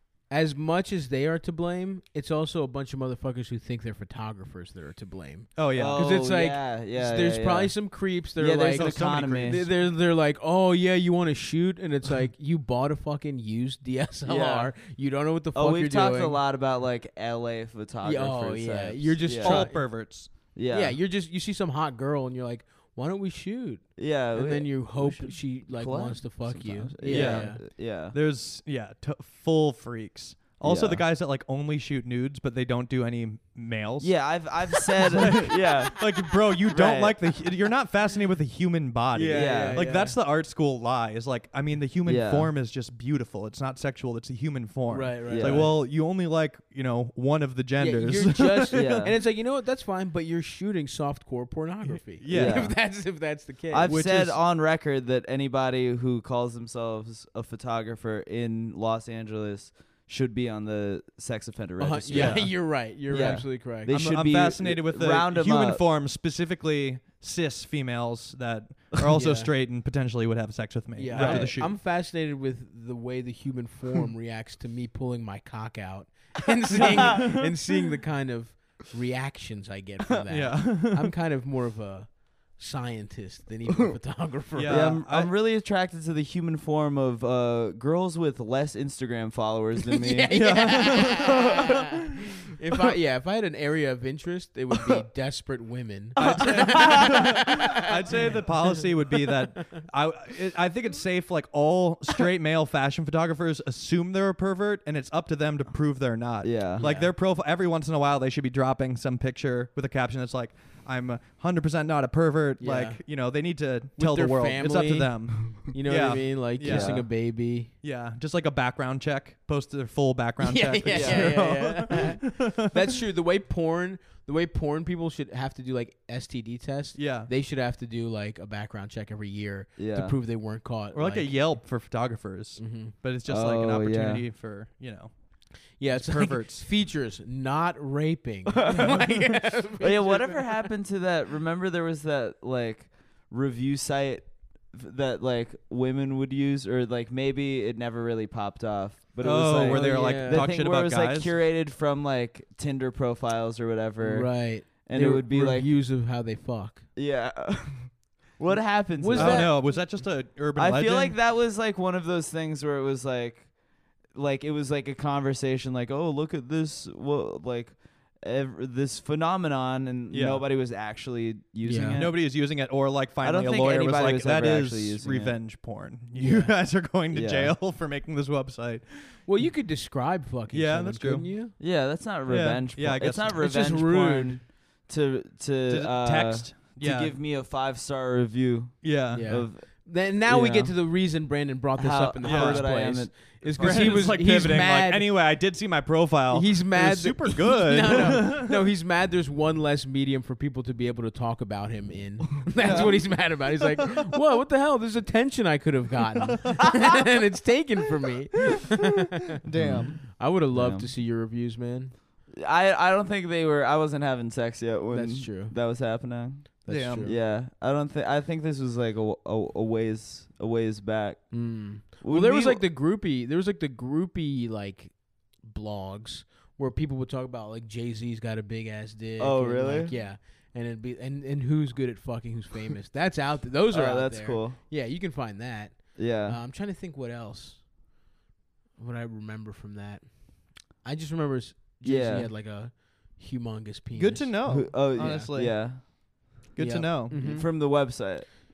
as much as they are to blame, it's also a bunch of motherfuckers who think they're photographers that are to blame. Oh yeah. Oh, 'Cause it's like, yeah, yeah, there's yeah, probably yeah. some creeps that Yeah, are there's like those economy. They're, they're they're like, oh yeah, you want to shoot, and it's like you bought a fucking used DSLR. You don't know what the fuck Oh, you're we've talked doing. a lot about like LA Yeah, photographers. oh yeah, types. you're just yeah. All try- perverts. yeah, yeah. you're just you see some hot girl and you're like, why don't we shoot? Oh, yeah, And we- then you hope should she like collab wants to fuck you. sometimes. Yeah. yeah, There's yeah, t- full freaks. Also, Yeah. the guys that like only shoot nudes, but they don't do any males. yeah. I've I've said yeah, Like, bro, you don't Right. like the. hu- You're not fascinated with the human body. Yeah, yeah, Like that's the art school lie. Is like, I mean, the human Yeah. form is just beautiful. It's not sexual. It's a human form. Right, right. It's Yeah. like, well, you only like you know one of the genders. Yeah, you're just, Yeah. and it's like you know what? That's fine, but you're shooting softcore pornography. Yeah. Yeah. if that's if that's the case. I've Which said is- on record that anybody who calls themselves a photographer in Los Angeles should be on the sex offender Uh-huh, registry. yeah, Yeah. you're right. You're Yeah. absolutely correct. They I'm, should I'm be fascinated with the round 'em human up. form, specifically cis females that are also Yeah. straight and potentially would have sex with me yeah, after I- the shoot. I'm fascinated with the way the human form reacts to me pulling my cock out and seeing and seeing the kind of reactions I get from that. yeah. I'm kind of more of a scientist than even a photographer. Yeah. Yeah, Um, I'm, I- I'm really attracted to the human form of uh, girls with less Instagram followers than me. yeah, yeah. if I yeah, if I had an area of interest, it would be desperate women. I'd say the policy would be that I it, I think it's safe. Like all straight male fashion photographers assume they're a pervert, and it's up to them to prove they're not. Yeah. Like Yeah. their profile. Every once in a while, they should be dropping some picture with a caption that's like, "I'm 100 percent not a pervert." Yeah. Like you know, they need to tell the their world. It's up to family. them. You know what Yeah. I mean? Like Yeah. kissing a baby. yeah. Just like a background check. Post their full background Yeah, check. yeah, yeah, yeah, yeah. That's true. The way porn, the way porn people should have to do like STD tests. Yeah. they should have to do like a background check every year Yeah. to prove they weren't caught. Or like, a Yelp for photographers, Mhm. but it's just like an Oh, yeah. opportunity for you know. yeah, it's perverts. perverts features not raping. Like- Oh, yeah, whatever happened to that? Remember there was that like review site f- that like women would use, or like maybe it never really popped off. But it oh, was like, where Oh, they were like yeah. the talk thing shit where about it was guys. like curated from like Tinder profiles or whatever, right, and They it were would be like reviews of how they fuck. yeah. what happened? to Was I that? don't that- know. Was that just a urban I legend? feel like that was like one of those things where it was like, like it was like a conversation, like oh look at this, well, like ev- this phenomenon, and Yeah. nobody was actually using Yeah. it. Nobody is using it, or like finally a think lawyer was anybody like, was "That ever actually is using it." revenge porn. You guys are going to Yeah. jail for making this website." Well, you could describe fucking. Yeah, someone, that's true. couldn't You? Yeah, that's not revenge. Yeah, I porn. guess it's not not. It's just revenge rude. porn to to, To uh, text, to yeah, give me a five star review yeah. Yeah. of Then now we Yeah. get to the reason Brandon brought this How- up in the how first good I am place. at- Is because Brandon's he was like he's pivoting. mad. Like, anyway, I did see my profile. He's It was mad. that- super good. no, no, no. He's mad. There's one less medium for people to be able to talk about him in. That's what he's mad about. He's like, "Whoa, what the hell? There's attention I could have gotten, and it's taken from me." Damn. I would have loved Damn. to see your reviews, man. I I don't think they were I wasn't having sex yet when That's true. that was happening. That's Damn. true. Yeah, I don't think I think this was like a, a, a ways a ways back. Mm. Would Well, there was we- like the groupie. There was like the groupie like blogs where people would talk about like Jay Z's got a big ass dick. Oh, and, really? Like, yeah. And it'd be and, and who's good at fucking, who's famous. That's out. Th- those are Oh, out that's there. cool. Yeah, you can find that. Uh, Yeah. I'm trying to think what else. What I remember from that, I just remember Jay Z Yeah. had like a humongous penis. Good to know. Who- oh, yeah. honestly, yeah. good to Yeah. know. Mhm. From the website.